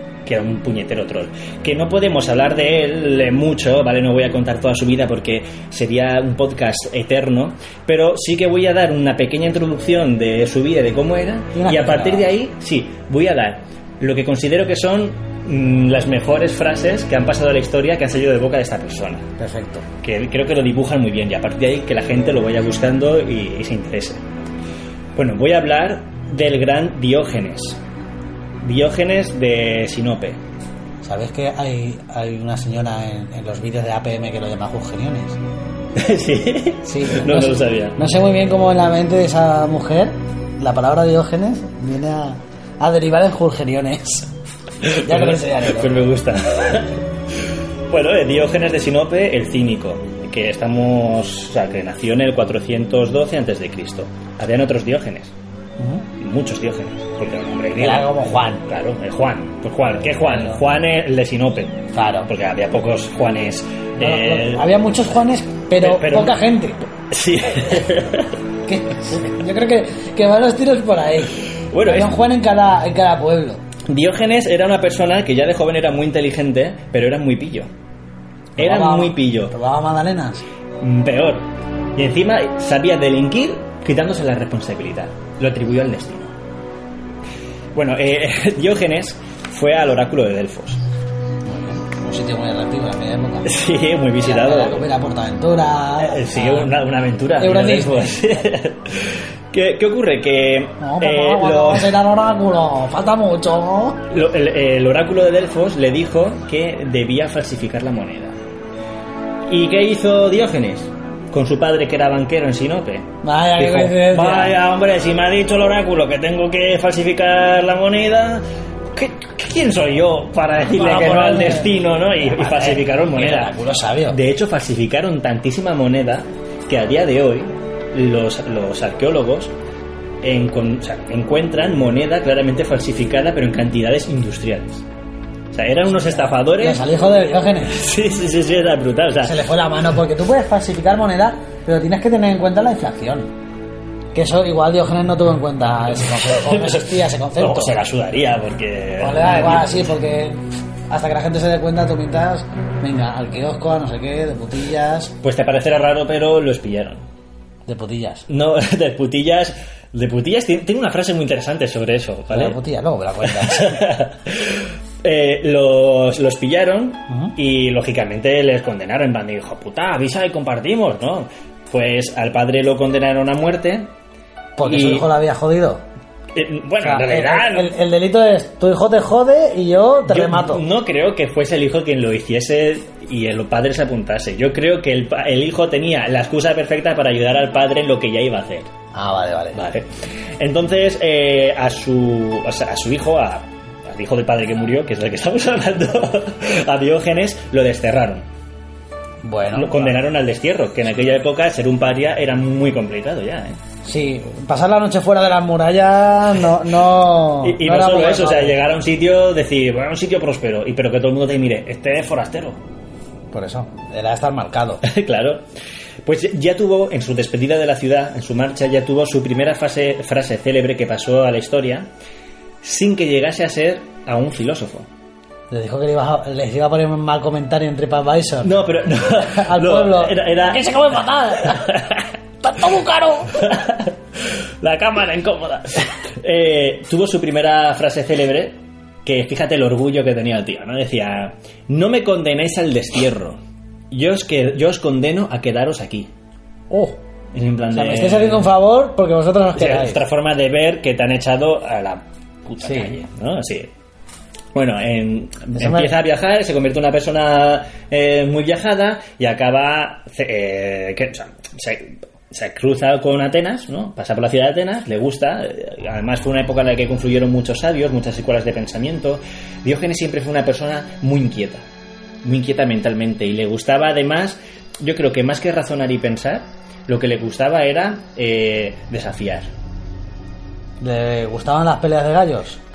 que era un puñetero troll. Que no podemos hablar de él eh, mucho, ¿vale? No voy a contar toda su vida porque sería un podcast eterno, pero sí que voy a dar una pequeña introducción de su vida, de cómo era, Y una y a partir de pincelada. ahí, sí, voy a dar lo que considero que son mm, las mejores frases que han pasado a la historia que han salido de boca de esta persona. Perfecto. Que creo que lo dibujan muy bien y a partir de ahí que la gente lo vaya buscando y, y se interese. Bueno, voy a hablar del gran Diógenes. Diógenes de Sinope. ¿Sabes que hay, hay una señora en, en los vídeos de APM que lo llama Jurgeniones? sí. Sí, No, no sé- lo sabía. No sé muy bien cómo en la mente de esa mujer la palabra Diógenes viene a, a derivar en Jurgeniones. ya Pero- te lo enseñaré. ¿no? Pues me gusta. bueno, eh, Diógenes de Sinope, el cínico, que estamos, o sea, que nació en el 412 antes de Cristo. Habían otros Diógenes, Ujú. muchos Diógenes, porque era un hombre griego. Era como Juan. Claro, el Juan. Pues Juan, ¿qué Juan? Juan el de Sinope. Claro, porque había pocos Juanes. eh, No, no, había muchos Juanes, pero, pero- pero- poca gente. Sí. Que- yo creo que, que van los tiros por ahí. Bueno, había es- un Juan en cada, en cada pueblo. Diógenes era una persona que ya de joven era muy inteligente, pero era muy pillo. Era Robaba- muy pillo. Robaba magdalenas. Mm, Peor. Y encima sabía delinquir quitándose la responsabilidad. Lo atribuyó al destino. Bueno, eh, Diógenes fue al oráculo de Delfos. Un sitio muy atractivo en aquella época. Sí, muy Era, visitado. era Portaventura. Eh, Sí, era- una, una aventura. Euro ir a Disney. Delfos. ¿Qué, qué ocurre? Que No, papá, eh, cuando lo- vamos a ir al oráculo. Falta mucho. lo- el, el oráculo de Delfos le dijo que debía falsificar la moneda. ¿Y qué hizo Diógenes? Con su padre que era banquero en Sinope. Vaya, qué Dijo, coincidencia. Vaya, hombre, si me ha dicho el oráculo que tengo que falsificar la moneda, ¿qué- ¿quién soy yo para decirle Para que no al ponerle- destino, no? Y, y falsificaron El moneda. oráculo sabio. De hecho, falsificaron tantísima moneda que a día de hoy los, los arqueólogos encon- o sea, encuentran moneda claramente falsificada, pero en cantidades industriales. O sea, eran unos Pues estafadores. al hijo de Diógenes. Sí, sí, sí, sí, era brutal. O sea, Se le fue la mano porque tú puedes falsificar moneda, pero tienes que tener en cuenta la inflación. Que eso igual Diógenes no tuvo en cuenta ese concepto. O no existía ese concepto. o se la sudaría porque... O Pues le da igual así porque hasta que la gente se dé cuenta tú mientras, venga, al kiosco, a no sé qué, de putillas. Pues te parecerá raro, pero los pillaron. De putillas. No, de putillas De putillas tiene, tiene una frase muy interesante sobre eso, ¿vale? La putilla, luego me la cuentas. Eh, los, los pillaron y lógicamente les condenaron. En plan, de, hijo puta, avisa y compartimos, ¿no? Pues al padre lo condenaron a muerte. Porque Y- su hijo la había jodido. Eh, bueno, O sea, en realidad. el, el- el delito es tu hijo te jode y yo te yo remato. No creo que fuese el hijo quien lo hiciese y el padre se apuntase. Yo creo que el, pa- el hijo tenía la excusa perfecta para ayudar al padre en lo que ya iba a hacer. Ah, vale, vale. Vale. Entonces, eh, a su o sea, a su hijo, a- al hijo del padre que murió, que es del que estamos hablando, a Diógenes, lo desterraron. Bueno, lo condenaron al destierro, que en aquella época ser un paria era muy complicado ya, ¿eh? sí, pasar la noche fuera de las murallas no. no Y, y no no, era solo poco eso, o sea, probable. llegar a un sitio, decir, bueno, a un sitio próspero, y pero que todo el mundo te mire, este es forastero. Por eso, era estar marcado. claro. Pues ya tuvo, en su despedida de la ciudad, en su marcha, ya tuvo su primera fase- frase célebre que pasó a la historia, sin que llegase a ser a un filósofo. Les dijo que le iba a- les iba a poner un mal comentario en TripAdvisor. No, pero... no, al no, pueblo. Era, era- ¡Que se come fatal! ¡Tanto muy caro! La cámara incómoda. Eh, tuvo su primera frase célebre, que fíjate el orgullo que tenía el tío, ¿no? Decía, no me condenéis al destierro, yo os, que, yo os condeno a quedaros aquí. Oh, Es en plan o sea, de- me estáis haciendo un favor porque vosotros os o sea, quedáis. otra forma de ver que te han echado a la puta Sí. calle, ¿no? Así. Bueno, en- Eso me- empieza a viajar, se convierte en una persona eh, muy viajada y acaba. eh, que- o sea, se, se cruza con Atenas, ¿no? Pasa por la ciudad de Atenas, le gusta. eh, Además, fue una época en la que confluyeron muchos sabios, muchas escuelas de pensamiento. Diógenes siempre fue una persona muy inquieta, muy inquieta mentalmente y le gustaba además, yo creo que más que razonar y pensar, lo que le gustaba era eh, desafiar. ¿Le gustaban las peleas de gallos?